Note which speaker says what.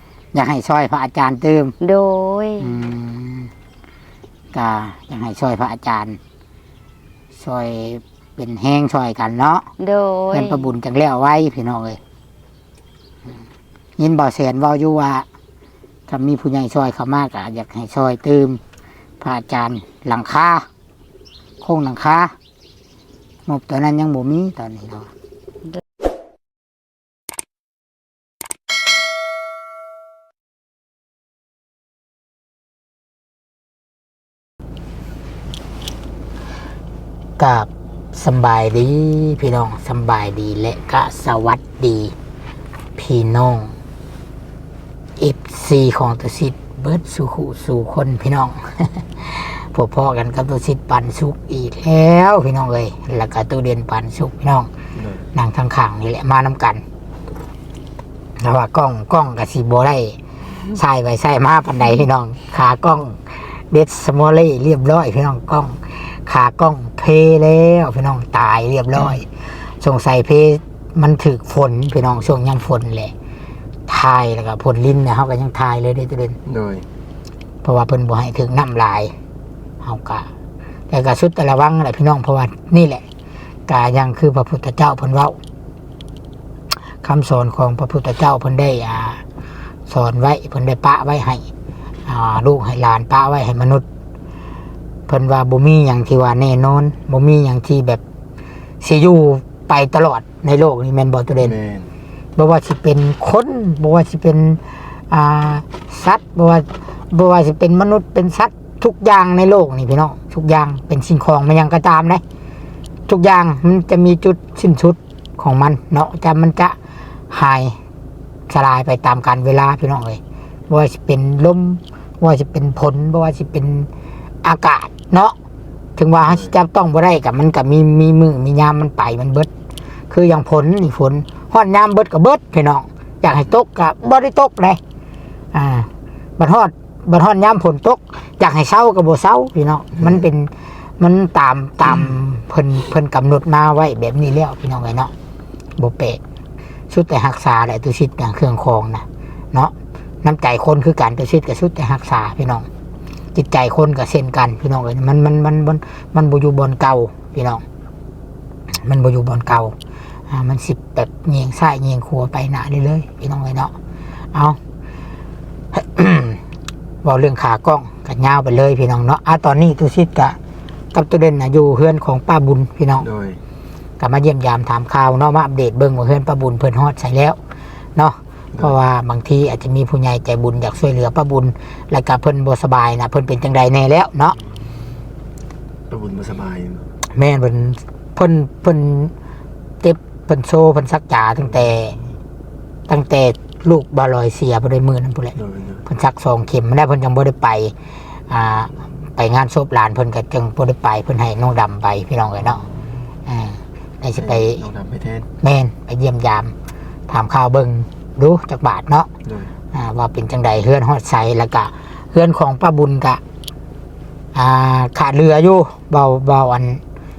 Speaker 1: อยากให้ช่วยพระอาจารย์ตืม
Speaker 2: โดย
Speaker 1: อืมก็อยากให้ช่วยพระอาจารย์ช่วยเป็นแห้งช่วยกันเนาะ
Speaker 2: โดย
Speaker 1: เพื่อนประบุญจังแล้วไว้พี่น้องเลยอืมยินบ่แสนเว่าอยู่ว่าถ้ามีผู้ใหญ่ช่วยเขามากอะอยากให้ช่วยตืมพระอาจารย์หลังคาโค้งหลังคา งบตอนนั้นยังบ่มีตอนนี้เนาะกับสบายดีพี่น้องสบายดีและก็สวัสดี พี่น้องเอฟซีของตุสิทธิ์เบิร์ดสุขุสู่คนพี่น้อง พบพ่อกันกับตุสิทธิ์ปันสุกอีกแล้วพี่น้องเลยแล้วก็ตู้เด่นปันสุกพี่น้องนั่งทางข้างนี่แหละมานำกันแล้วว่ากล้องกล้องกับสีโบได้ใส่ไปใส่มาปันใดพี่น้อง ขากล้องเด็ดสมอลเล่เรียบร้อย พี่น้องกล้อง ขากล้องเพแล้วพี่น้องตายเรียบร้อยสงสัยเพมันถึกฝนพี่น้องช่วงยามฝนแหละทายแล้วก็ผลลิ้นเนี่ยเขาก็ยังทายเลยได้อตัวเด่น
Speaker 3: โดย
Speaker 1: เพราะว่าเพิ่นบ่ให้ถึงน้ำลาย เฮากะแต่ก็สุดแต่ระวังแหละพี่น้องเพราะว่านี่แหละกายังคือพระพุทธเจ้าเพิ่นเว้าคำสอนของพระพุทธเจ้าเพิ่นได้อ่าสอนไว้เพิ่นได้ปะไว้ให้อ่าลูกให้หลานปะไว้ให้มนุษย์เพิ่นว่าบ่มีหยังที่ว่าแน่นอนบ่มีหยังที่แบบสิอยู่ไปตลอดในโลกนี้แม่นบ่ตัวเด่น
Speaker 3: แมน
Speaker 1: บ่ว่าสิเป็นคนบ่ว่าสิเป็นอ่าสัตว์บ่ว่าบ่ว่าสิเป็นมนุษย์เป็นสัตว์ ทุกอย่างในโลกนี่พี่น้องทุกอย่างเป็นสิ่งของมันยังก็ตามนะทุกอย่างมันจะมีจุดสิ้นสุดของมัน เนาะจะมันจะหายสลายไปตามกาลเวลาพี่น้องเอ้ยว่าสิเป็นลมว่าสิเป็นผลว่าสิเป็นอากาศ เนาะถึงว่าฮาสิจับต้องบ่ได้กับมันก็มีมีมือมียามมันไปมันเบิด คืออย่างฝนนี่ฝนฮอดยามเบิดกับเบิดพี่น้องอยากให้ตกกับบ่ได้ตกเลยอ่าบัดฮอด บัดฮอดยามฝนตกอยากให้เช้ากับบ่เช้าพี่น้องมันเป็นมันตามตามเพิ่นเพิ่นกำหนดมาไว้แบบนี้แล้วพี่น้องไงเนาะบ่แปลกสุดแต่รักษาแหละตุชิดอย่างเครื่องคองนะเนาะน้ำใจคนคือการตุชิดกับสุดแต่รักษาพี่น้อง จิตใจคนกับเช่นกันพี่น้องเอ้ยมันมันมันมันมันบ่อยู่บนเก่าพี่น้อง มันบ่อยู่บนเก่าอ่ามันสิบแบบเงียงซ้ายเงียงขวาไปหนาเรื่อยๆพี่น้องเลยเนาะเอา บอกเรื่องขากล้องกันยาวไปเลยพี่น้องเนาะอะตอนนี้ตุชิดกะกับตัวเด่นนะอยู่เฮือนของป้าบุญพี่น้อง
Speaker 3: โดย
Speaker 1: กลับมาเยี่ยมยามถามข่าวเนาะมาอัปเดตเบิ่งว่าเฮือนป้าบุญเพิ่นฮอดใส่แล้วเนาะเพราะว่าบางทีอาจจะมีผู้ใหญ่ใจบุญอยากช่วยเหลือป้าบุญแล้วก็เพิ่นบ่สบายนะเพิ่นเป็นจังใดแน่แล้วเนาะ
Speaker 3: ประบุญมาสบาย
Speaker 1: แม่นเพิ่นเพิ่นเพิ่นเจ็บเพิ่นโซเพิ่นซักจาตั้งแต่ ตั้งแต่ ลูกบาลอยเสียบ่ได้มือนั่นพุ่นแหละ
Speaker 3: โดยโดย
Speaker 1: เพิ่นซักซองเข็มไม่ได้เพิ่นยังบ่ได้ไปอ่าไปงานศพหลานเพิ่นก็จังบ่ได้ไปเพิ่นให้น้องดำไปพี่น้องเอ้ยเนาะอ่าได้สิไป
Speaker 3: น้องดำไปแทน
Speaker 1: แม่นไปเยี่ยมยามถามข่าวเบิ่งดูจักบาทเนาะ
Speaker 3: โดย
Speaker 1: อ่าว่าเป็นจังใดเฮือนฮอดใสแล้วก็เฮือนของป้าบุญกะอ่าขาดเรืออยู่เบาเบาอัน